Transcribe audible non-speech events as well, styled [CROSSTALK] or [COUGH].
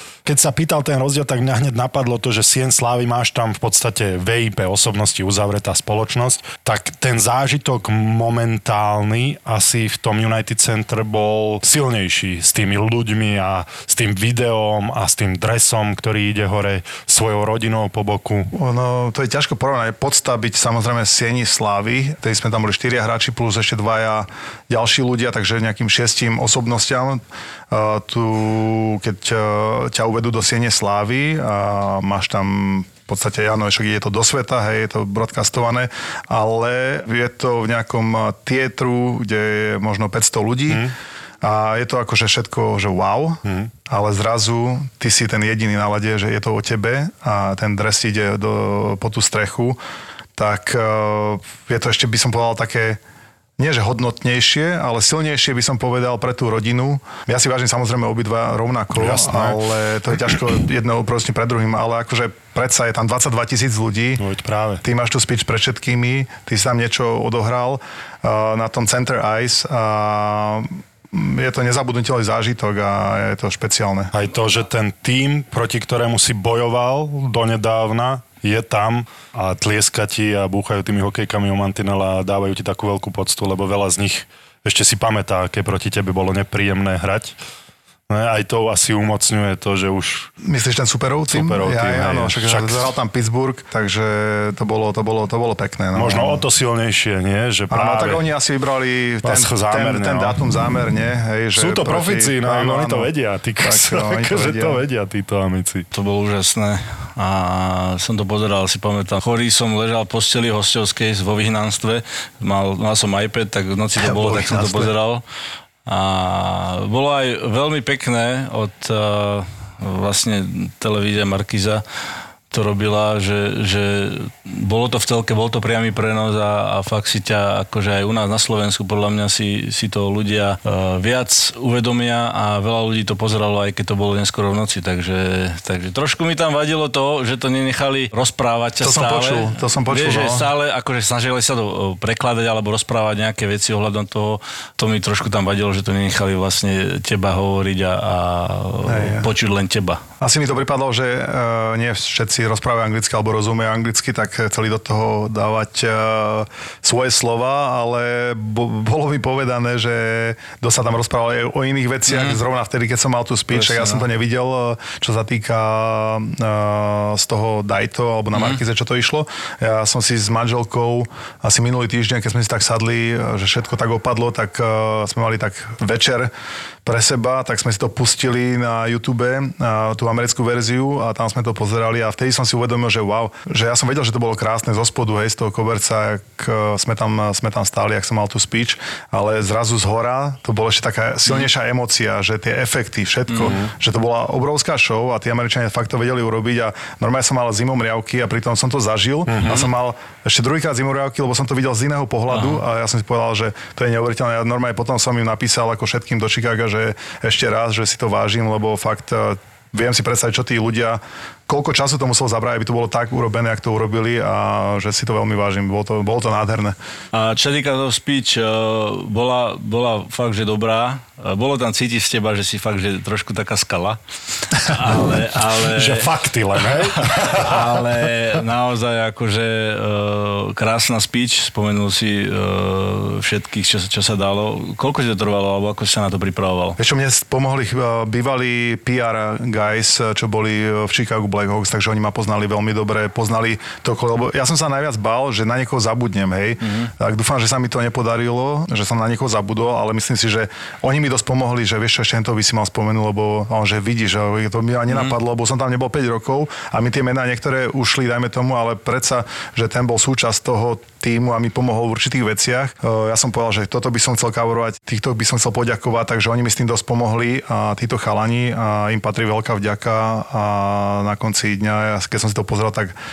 Keď sa pýtal ten rozdiel, tak mňa hneď napadlo to, že Sien Slávy máš tam v podstate VIP osobnosti uzavretá spoločnosť, tak ten zážitok momentálny asi v tom United Center bol silnejší s tými ľuďmi a s tým videom a s tým dresom, ktorý ide hore svojou rodinou po boku. No, to je ťažko porovnať. Podsta byť samozrejme Sieni Slávy, tej sme tam boli štyria hráči plus ešte dvaja ďalší ľudia, takže nejakým šiestim osobnostiam. Uh, tu, keď uh, ťa uvedú do Siene Slávy a máš tam v podstate, áno, však je to do sveta, hej, je to broadcastované, ale je to v nejakom tietru, kde je možno 500 ľudí. Hmm. A je to akože všetko, že wow, hmm. ale zrazu ty si ten jediný na lade, že je to o tebe a ten dres ide do, po tú strechu, tak uh, je to ešte, by som povedal, také nie že hodnotnejšie, ale silnejšie by som povedal pre tú rodinu. Ja si vážim samozrejme obidva rovnako, Jasné. ale to je ťažko jedného proste pred druhým, ale akože predsa je tam 22 tisíc ľudí. No práve. Ty máš tu speech pred všetkými, ty si tam niečo odohral uh, na tom Center Ice a je to nezabudnutelný zážitok a je to špeciálne. Aj to, že ten tým, proti ktorému si bojoval donedávna, je tam a tlieska ti a búchajú tými hokejkami o mantinela a dávajú ti takú veľkú poctu, lebo veľa z nich ešte si pamätá, aké proti tebe bolo nepríjemné hrať. No, aj to asi umocňuje to, že už Myslíš ten superov tým? Superov tým, ja, hej. áno, však, však zahral tam Pittsburgh, takže to bolo, to bolo, to bolo pekné. No. možno o to silnejšie, nie? Že Áno, práve... tak oni asi vybrali ten, Vás ten, zámerne, ten no. dátum zámerne. Hej, že Sú to proti- profici, no, áno, oni to áno. vedia, tí Tak, no, oni to [LAUGHS] akože vedia. to vedia títo amici. To bolo úžasné a som to pozeral, si pamätám. Chorý som ležal v posteli hostovskej vo vyhnanstve, mal, mal som iPad, tak v noci to [LAUGHS] bolo, tak som to pozeral. A bolo aj veľmi pekné od uh, vlastne televízia Markiza, to robila, že, že bolo to v telke, bol to priamy prenos a, a fakt si ťa, akože aj u nás na Slovensku, podľa mňa si, si to ľudia uh, viac uvedomia a veľa ľudí to pozeralo, aj keď to bolo neskoro v noci, takže, takže trošku mi tam vadilo to, že to nenechali rozprávať To som stále. počul, to som počul, Vieš, že no. stále akože snažili sa to prekladať alebo rozprávať nejaké veci ohľadom toho, to mi trošku tam vadilo, že to nenechali vlastne teba hovoriť a, a hej. počuť len teba. Asi mi to pripadlo, že uh, nie všetci rozprávajú anglicky alebo rozumejú anglicky, tak chceli do toho dávať uh, svoje slova, ale bo, bolo mi povedané, že dosť sa tam rozprávali o iných veciach, mm. zrovna vtedy, keď som mal tú speech, Presne, ja som to no. nevidel, čo sa týka uh, z toho Dajto alebo na mm. Markize, čo to išlo. Ja som si s manželkou asi minulý týždeň, keď sme si tak sadli, že všetko tak opadlo, tak uh, sme mali tak večer pre seba, tak sme si to pustili na YouTube, na tú americkú verziu a tam sme to pozerali a vtedy som si uvedomil, že wow, že ja som vedel, že to bolo krásne zo spodu, hej, z toho koberca, jak e, sme tam, sme tam stáli, ak som mal tú speech, ale zrazu z hora to bola ešte taká silnejšia emocia, že tie efekty, všetko, mm-hmm. že to bola obrovská show a tí Američania fakt to vedeli urobiť a normálne som mal zimom riavky a pritom som to zažil mm-hmm. a som mal ešte druhýkrát zimom riavky, lebo som to videl z iného pohľadu Aha. a ja som si povedal, že to je neuveriteľné. Ja normálne potom som im napísal ako všetkým do Chicaga, že ešte raz, že si to vážim, lebo fakt eh, viem si predstaviť, čo tí ľudia koľko času to muselo zabrať, aby to bolo tak urobené, ako to urobili a že si to veľmi vážim. Bolo to, bolo to nádherné. A čo týka speech, bola, bola fakt, že dobrá. Eh, bolo tam cítiť z teba, že si fakt, že trošku taká skala. Ale, [LAUGHS] ale... že fakty len, hej? [LAUGHS] ale naozaj akože uh, krásna speech, spomenul si uh, všetkých, čo, čo sa dalo. Koľko ti to trvalo, alebo ako si sa na to pripravoval? Vieš čo, mne pomohli bývalí PR guys, čo boli v Chicago Black Blackhawks, takže oni ma poznali veľmi dobre, poznali to, lebo ja som sa najviac bál, že na niekoho zabudnem, hej. Mm-hmm. Tak dúfam, že sa mi to nepodarilo, že som na niekoho zabudol, ale myslím si, že oni mi dosť pomohli, že vieš, by si mal spomenúť, lebo on, že vidí, že to mi ani nenapadlo, mm-hmm. lebo som tam nebol 5 rokov a mi tie mená niektoré ušli, dajme tomu, ale predsa, že ten bol súčasť toho týmu a mi pomohol v určitých veciach. Ja som povedal, že toto by som chcel kavorovať, týchto by som chcel poďakovať, takže oni mi s tým dosť pomohli a títo chalani a im patrí veľká vďaka a na konci dňa, keď som si to pozrel, tak